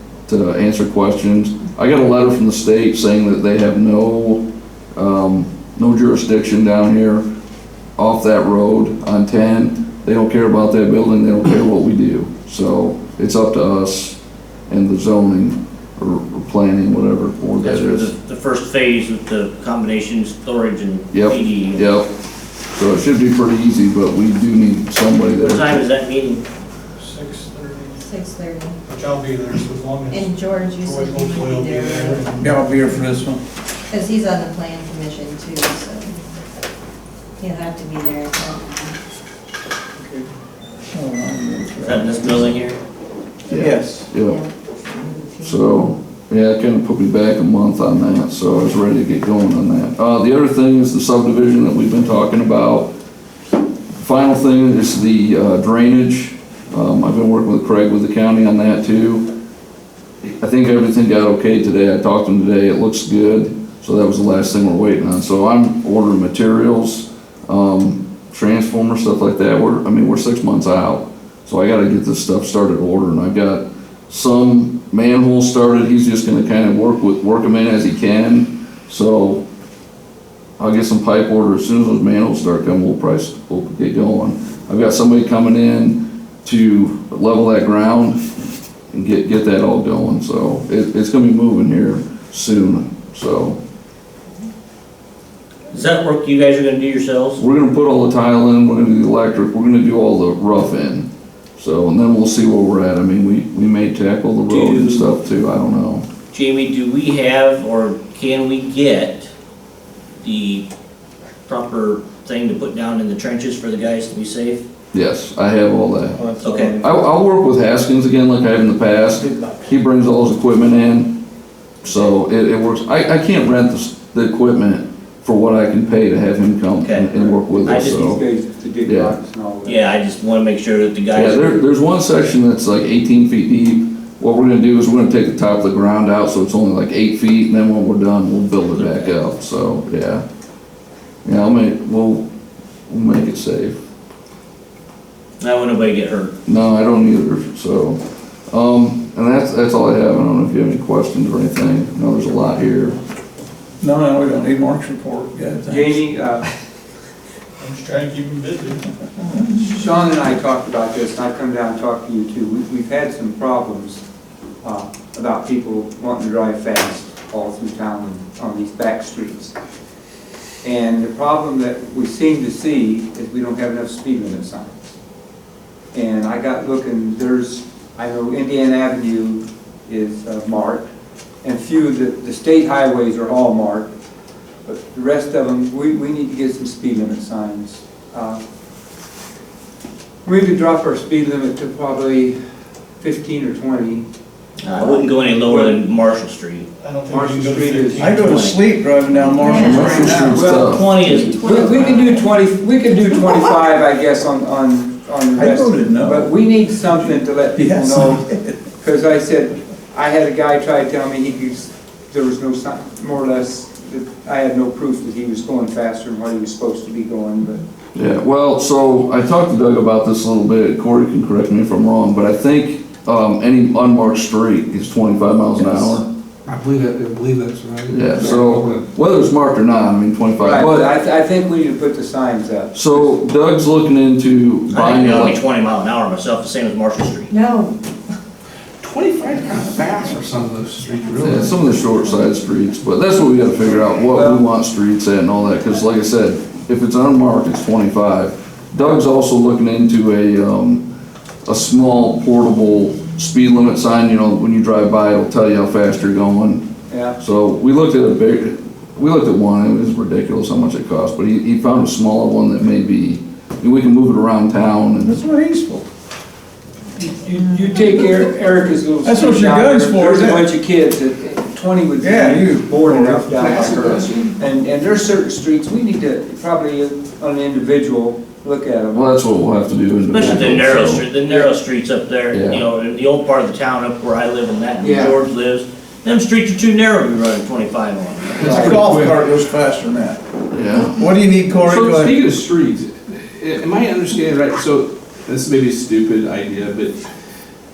to answer questions. I got a letter from the state saying that they have no, um, no jurisdiction down here off that road on ten. They don't care about that building, they don't care what we do. So it's up to us and the zoning or or planning, whatever board that That's for the, is. the first phase with the combination storage and Yep. PD. Yep. So it should be pretty easy, but we do need somebody What time there. is that meeting? Six thirty, Six thirty. which I'll be there so as long as And George, you Troy said you hopefully will would be be there, there. Yeah, I'll be here for this one. because he's on the plan commission too, so he'll have to be there. Is that in this building here? Yes. Yep. So, yeah, it kind of put me back a month on that, so I was ready to get going on that. Uh, the other thing is the subdivision that we've been talking about. Final thing is the uh, drainage. Um, I've been working with Craig with the county on that too. I think everything got okay today. I talked to him today. It looks good. So that was the last thing we're waiting on. So I'm ordering materials, um, transformer, stuff like that. We're, I mean, we're six months out. So I gotta get this stuff started ordering. I've got some manhole started, he's just gonna kind of work with, work them in as he can. So I'll get some pipe order, as soon as those manholes start coming, we'll price, we'll get going. I've got somebody coming in to level that ground and get, get that all going, so it, it's gonna be moving here soon, so. Is that work you guys are gonna do yourselves? We're gonna put all the tile in, we're gonna do the electric, we're gonna do all the rough in. So, and then we'll see where we're at, I mean, we, we may tackle the road and Do- stuff too, I don't know. Jamie, do we have or can we get the proper thing to put down in the trenches for the guys to be safe? Yes, I have all that. Okay. I'll, I'll work with Haskins again like I have in the past. He brings all his equipment in, so it, it works. I, I can't rent the, s- the equipment for what I can pay to have him come and, and work with Okay. I us, just- so. These guys to dig Yeah. rocks and all that. Yeah, I just wanna make sure that the Yeah, guys. there, there's one section that's like eighteen feet deep. What we're gonna do is we're gonna take the top of the ground out, so it's only like eight feet, and then when we're done, we'll build it back up, so, yeah. Yeah, I'll make, we'll, we'll make it safe. I don't want nobody to get hurt. No, I don't either, so, um, and that's, that's all I have, I don't know if you have any questions or anything, I know there's a lot here. No, no, we don't need Mark's report, yeah, thanks. Jamie, uh, I'm just trying to keep them busy. Sean and I talked about this, and I've come down and talked to you too. We- We've had some problems uh, about people wanting to drive fast all through town and on these back streets. And the problem that we seem to see is we don't have enough speed limit signs. And I got looking, there's, I know Indiana Avenue is uh, marked, and few, of the, the state highways are all marked, but the rest of them, we, we need to get some speed limit signs. Uh, we could drop our speed limit to probably fifteen or twenty. I wouldn't go any lower than Marshall Street. I don't think we Marshall can go to Street is- fifteen. I go to sleep driving down Marshall Yeah. right now. Well, Twenty is, We, we can do twenty, we can do twenty-five, I guess, on, on, on the I rest. voted no. But we need something to let people Yes. know, because I said, I had a guy try to tell me he could, there was no sign, more or less, that I had no proof that he was going faster than what he was supposed to be going, but Yeah, well, so I talked to Doug about this a little bit, Corey can correct me if I'm wrong, but I think, um, any unmarked street is twenty-five miles an hour. I believe that, I believe that's right. Yeah, so whether it's marked or not, I mean, Right, twenty-five, but but, I, th- I think we need to put the signs up. so Doug's looking into I think buying, that'll be elec- twenty mile an hour myself, the same as Marshall Street. No, Twenty-five kind of fast for some of those streets, yeah, really. some of the short side streets, but that's what we gotta figure out, what Well- we want streets at and all that, cause like I said, if it's unmarked, it's twenty-five. Doug's also looking into a, um, a small portable speed limit sign, you know, when you drive by, it'll tell you how fast you're going. Yeah, So we looked at a big, we looked at one, it was ridiculous how much it cost, but he, he found a smaller one that may be, and we can move it around town and. That's what he's for. you, you take Eric- Erica's little. That's what street your down gun's there, for, There's a isn't it? bunch of kids that, twenty would Yeah, you- be bored enough down That's a there. question. And, and there's certain streets, we need to probably, on an individual, look at them. Well, that's what we'll have to do. Especially the individually, narrow so- street, the narrow streets up there, you Yeah. know, in the old part of the town up where I live and that, Yeah. and George lives. Them streets are too narrow to be running twenty-five on. His golf cart goes faster than that. Yeah, What do you need, Corey? Go So ahead. speaking of streets, a- am I understanding right, so this may be a stupid idea, but